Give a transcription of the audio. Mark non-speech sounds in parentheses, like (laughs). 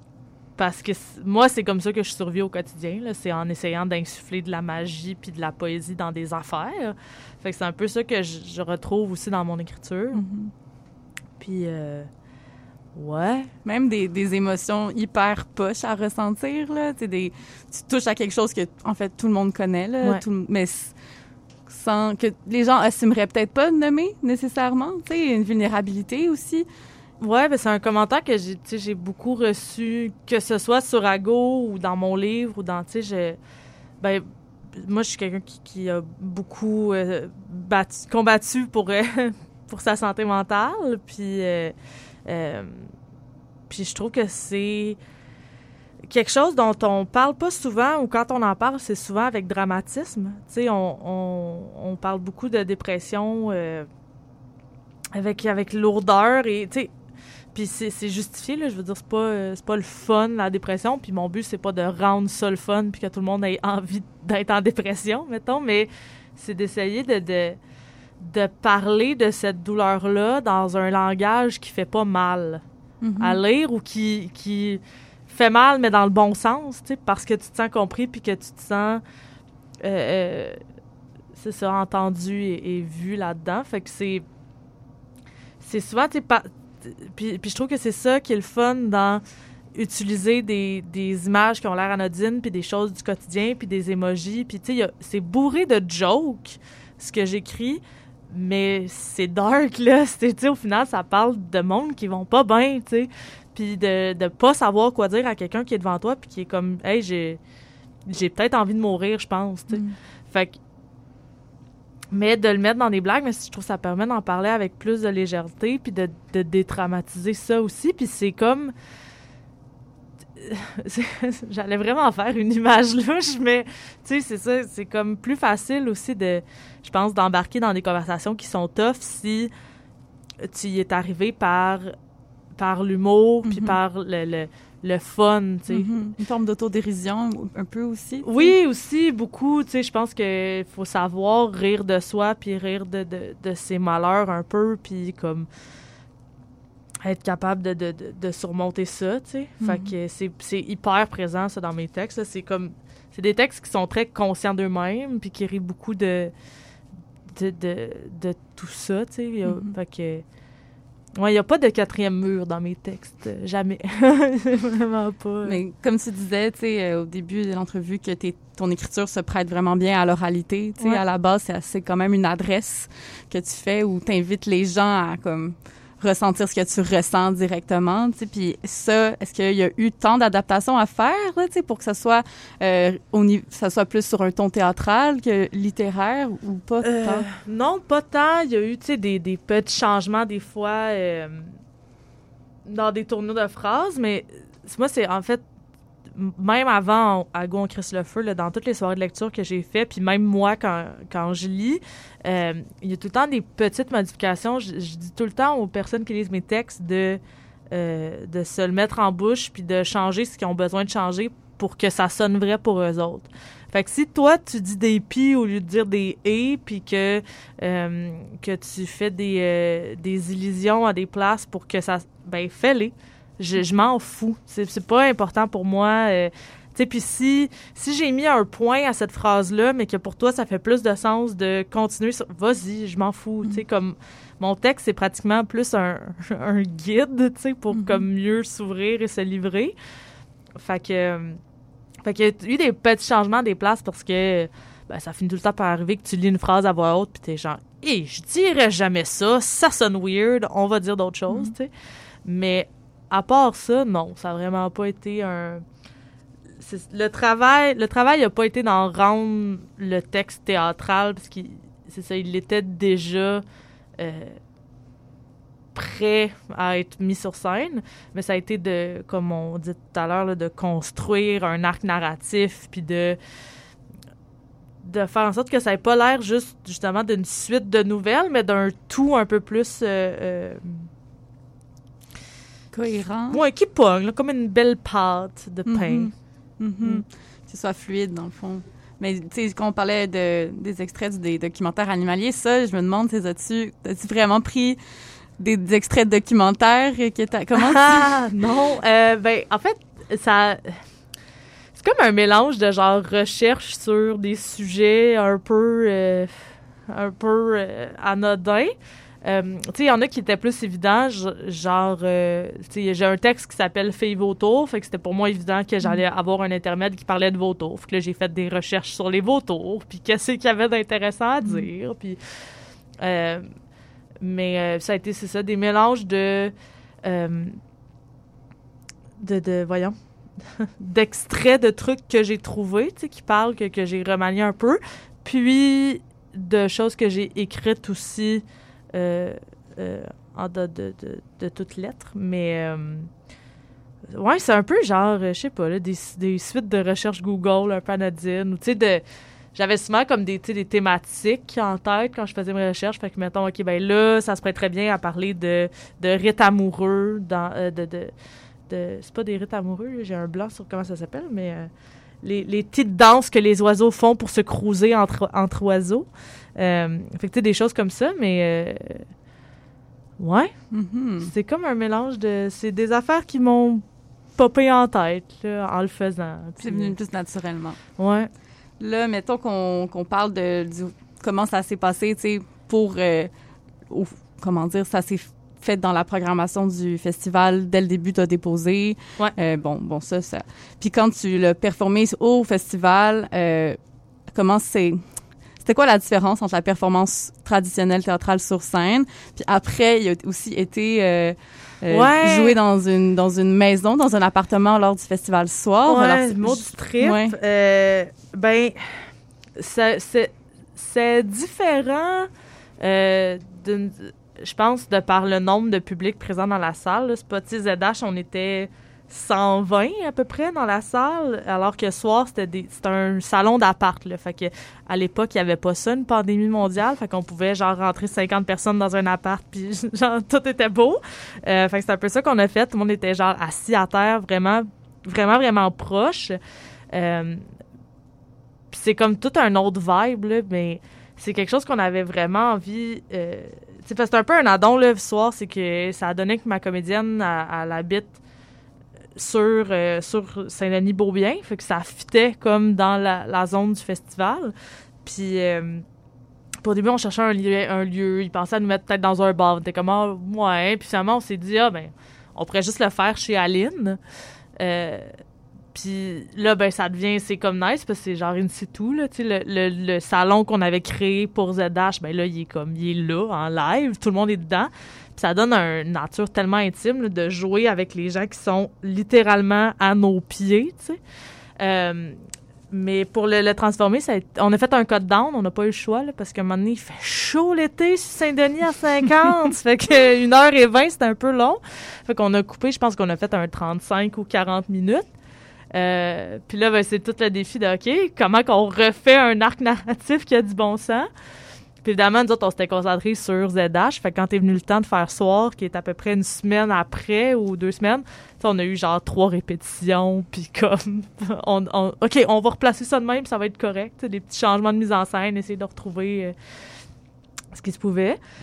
parce que moi, c'est comme ça que je survis au quotidien. C'est en essayant d'insuffler de la magie puis de la poésie dans des affaires. Fait que c'est un peu ça que je, je retrouve aussi dans mon écriture. Mhm. Puis, euh, ouais. Même des, des émotions hyper poches à ressentir là, des tu touches à quelque chose que en fait tout le monde connaît là, Ouais. tout le- mais sans que les gens assumeraient peut-être pas de nommer nécessairement, tu sais, une vulnérabilité aussi. Ouais, ben c'est un commentaire que j'ai, j'ai beaucoup reçu, que ce soit sur Ago ou dans mon livre ou dans, tu sais, ben, moi, je suis quelqu'un qui, qui a beaucoup euh, battu- combattu pour, euh, (laughs) pour sa santé mentale, puis, euh, puis je trouve que c'est quelque chose dont on parle pas souvent, ou quand on en parle, c'est souvent avec dramatisme. Tu sais, on, on, on parle beaucoup de dépression avec, avec lourdeur, et tu sais, puis c'est justifié, là, je veux dire, c'est pas, euh, c'est pas le fun, la dépression, puis mon but, c'est pas de rendre ça le fun, puis que tout le monde ait envie d'être en dépression, mettons, mais c'est d'essayer de, de, de parler de cette douleur-là dans un langage qui fait pas mal Mhm. à lire ou qui, qui fait mal, mais dans le bon sens, tu sais, parce que tu te sens compris puis que tu te sens, euh, euh, c'est ça, entendu et, et vu là-dedans. Fait que c'est, c'est souvent, tu sais, puis, puis je trouve que c'est ça qui est le fun dans utiliser des, des images qui ont l'air anodines, puis des choses du quotidien, puis des emojis, puis tu sais, c'est bourré de jokes, ce que j'écris, mais c'est dark, là. (laughs) C'est, tu sais, au final, ça parle de monde qui vont pas bien, tu sais. Puis de, de pas savoir quoi dire à quelqu'un qui est devant toi, puis qui est comme, hey, j'ai, j'ai peut-être envie de mourir, je pense, tu sais. Mm. Fait que. Mais de le mettre dans des blagues, mais je trouve que ça permet d'en parler avec plus de légèreté, puis de, de détraumatiser ça aussi. Puis c'est comme. (laughs) J'allais vraiment faire une image louche, mais tu sais, c'est ça, c'est comme plus facile aussi de, je pense, d'embarquer dans des conversations qui sont tough si tu y es arrivé par, par l'humour, puis Mhm. par le, le, le fun, tu sais. Mhm. Une forme d'autodérision un peu aussi. Oui, aussi, beaucoup. Tu sais, je pense qu'il faut savoir rire de soi, puis rire de, de, de ses malheurs un peu, puis comme être capable de, de, de, surmonter ça, tu sais. Fait Mhm. que c'est c'est hyper présent, ça, dans mes textes. C'est comme... C'est des textes qui sont très conscients d'eux-mêmes, puis qui rient beaucoup de... De, de, tout ça, tu sais. Mhm. Fait que... Ouais, il n'y a pas de quatrième mur dans mes textes. euh, Jamais. (laughs) Vraiment pas. Mais comme tu disais, tu sais, euh, au début de l'entrevue, que t'es- ton écriture se prête vraiment bien à l'oralité. Tu sais, Ouais. à la base, c'est quand même une adresse que tu fais où t'invites les gens à comme ressentir ce que tu ressens directement. Puis ça, est-ce qu'il y a eu tant d'adaptations à faire, là, pour que ça soit euh, au niveau, ça soit plus sur un ton théâtral que littéraire ou pas Euh, tant? non, pas tant. Il y a eu des, des petits changements des fois euh, dans des tournures de phrases, mais moi, c'est en fait, même avant à Go on crisse le feu, dans toutes les soirées de lecture que j'ai fait, puis même moi, quand, quand je lis, euh, il y a tout le temps des petites modifications. Je, dis tout le temps aux personnes qui lisent mes textes de, euh, de se le mettre en bouche, puis de changer ce qu'ils ont besoin de changer pour que ça sonne vrai pour eux autres. Fait que si toi, tu dis des pi au lieu de dire des et, puis que, euh, que tu fais des, des illusions à des places pour que ça... Ben, fais-les. Je, je m'en fous. C'est pas important pour moi. euh, tu sais, puis si, si j'ai mis un point à cette phrase-là, mais que pour toi, ça fait plus de sens de continuer, sur- vas-y, je m'en fous. Tu sais, comme mon texte, c'est pratiquement plus un, (laughs) un guide, tu sais, pour comme mieux s'ouvrir et se livrer. Fait que, fait qu'il y a eu des petits changements des places parce que ben, ça finit tout le temps par arriver que tu lis une phrase à voix haute puis t'es genre, hé, je dirais jamais ça, ça sonne weird, on va dire d'autres choses, tu sais. Mais à part ça, non, ça a vraiment pas été un. Le travail, le travail a pas été d'en rendre le texte théâtral parce qu'il, c'est ça, il était déjà euh, prêt à être mis sur scène, mais ça a été de, comme on dit tout à l'heure, de construire un arc narratif puis de de faire en sorte que ça n'ait pas l'air juste justement d'une suite de nouvelles, mais d'un tout un peu plus euh, euh, Cohérent. ouais, qui pogne, là, comme une belle pâte de pain. Mhm. Mhm. Que ce soit fluide, dans le fond. Mais, tu sais, quand on parlait de, des extraits des documentaires animaliers, ça, je me demande, as-tu as-tu vraiment pris des, des extraits de documentaires? Que t'as- comment tu- Ah, (laughs) non. Euh, ben, en fait, ça. C'est comme un mélange de genre recherche sur des sujets un peu. euh, un peu euh, anodins. Euh, tu sais, il y en a qui étaient plus évidents, genre, euh, tu sais, j'ai un texte qui s'appelle Fille vautours, fait que c'était pour moi évident que j'allais avoir un intermède qui parlait de vautours. Fait que là, j'ai fait des recherches sur les vautours, puis qu'est-ce qu'il y avait d'intéressant à dire, puis... euh, mais euh, ça a été, c'est ça, des mélanges de... de, de, voyons, (laughs) d'extraits de trucs que j'ai trouvés, tu sais, qui parlent, que, que j'ai remanié un peu, puis de choses que j'ai écrites aussi euh, euh, en de, de, de, toutes lettres, mais... euh, ouais, c'est un peu genre, je sais pas, là, des, des suites de recherche Google un peu anodines, ou tu sais, de... J'avais souvent comme des, des thématiques en tête quand je faisais mes recherches. Fait que, mettons, OK, ben là, ça se prête très bien à parler de, de rites amoureux, dans, de, de, c'est pas des rites amoureux, j'ai un blanc sur comment ça s'appelle, mais les, les petites danses que les oiseaux font pour se cruiser entre, entre oiseaux. Euh, fait que tu sais, des choses comme ça, mais euh, ouais, c'est comme un mélange de, c'est des affaires qui m'ont popé en tête là, en le faisant. C'est venu plus naturellement. Ouais. Là, mettons qu'on parle de du- comment ça s'est passé, tu sais, pour euh, au- comment dire, ça s'est fait dans la programmation du festival dès le début, tu as déposé. Euh, bon, bon, ça, ça. Puis quand tu l'as performé au festival, euh, comment c'est. C'était quoi la différence entre la performance traditionnelle théâtrale sur scène, puis après, il a aussi été euh, euh, Ouais. dans une dans une maison, dans un appartement lors du festival soir. Ouais, Alors, maudit trip. Ouais. Euh, ben, c'est c'est différent euh, d'une- je pense, de par le nombre de publics présents dans la salle. Spotty ZH, on était 120 à peu près dans la salle, alors que soir, c'était un salon d'appart. Fait que à l'époque, il n'y avait pas ça, une pandémie mondiale. Fait qu'on pouvait genre rentrer 50 personnes dans un appart, puis (laughs) genre tout était beau. Euh, fait que c'est un peu ça qu'on a fait. Tout le monde était genre assis à terre, vraiment, vraiment, vraiment proche. Euh, c'est comme tout un autre vibe, mais c'est quelque chose qu'on avait vraiment envie. Euh, c'est un peu un addon, là, ce soir, c'est que ça a donné que ma comédienne, elle, habite sur, euh, sur Saint-Denis-Beaubien, fait que ça fitait comme dans la, la zone du festival. Puis. euh, pour au début, on cherchait un lieu, un lieu. Ils pensaient à nous mettre peut-être dans un bar. On était comme, ah, ouais. Puis finalement, on s'est dit, ah, ben, on pourrait juste le faire chez Aline. Euh, puis là, ben, ça devient, c'est comme nice parce que c'est genre in situ, là. Tu sais, le, le, le salon qu'on avait créé pour ZH, ben là, il est comme, il est là, en live. Tout le monde est dedans. Puis ça donne un- une nature tellement intime, là, de jouer avec les gens qui sont littéralement à nos pieds, tu sais. Euh, mais pour le, le transformer, ça a été- on a fait un code down, on n'a pas eu le choix, là, parce qu'à un moment donné, il fait chaud l'été sur Saint-Denis à 50. ça (laughs) fait que 1h20, c'était un peu long. Fait qu'on a coupé, je pense qu'on a fait un 35 ou 40 minutes. Euh, puis là, ben, c'est tout le défi de, OK, comment qu'on refait un arc narratif qui a du bon sens? Puis évidemment, nous autres, on s'était concentrés sur ZH. Fait que quand est venu le temps de faire soir, qui est à peu près une semaine après ou deux semaines, on a eu genre trois répétitions. Puis comme, (laughs) on, OK, on va replacer ça de même, ça va être correct. Des petits changements de mise en scène, essayer de retrouver euh, ce qui se pouvait.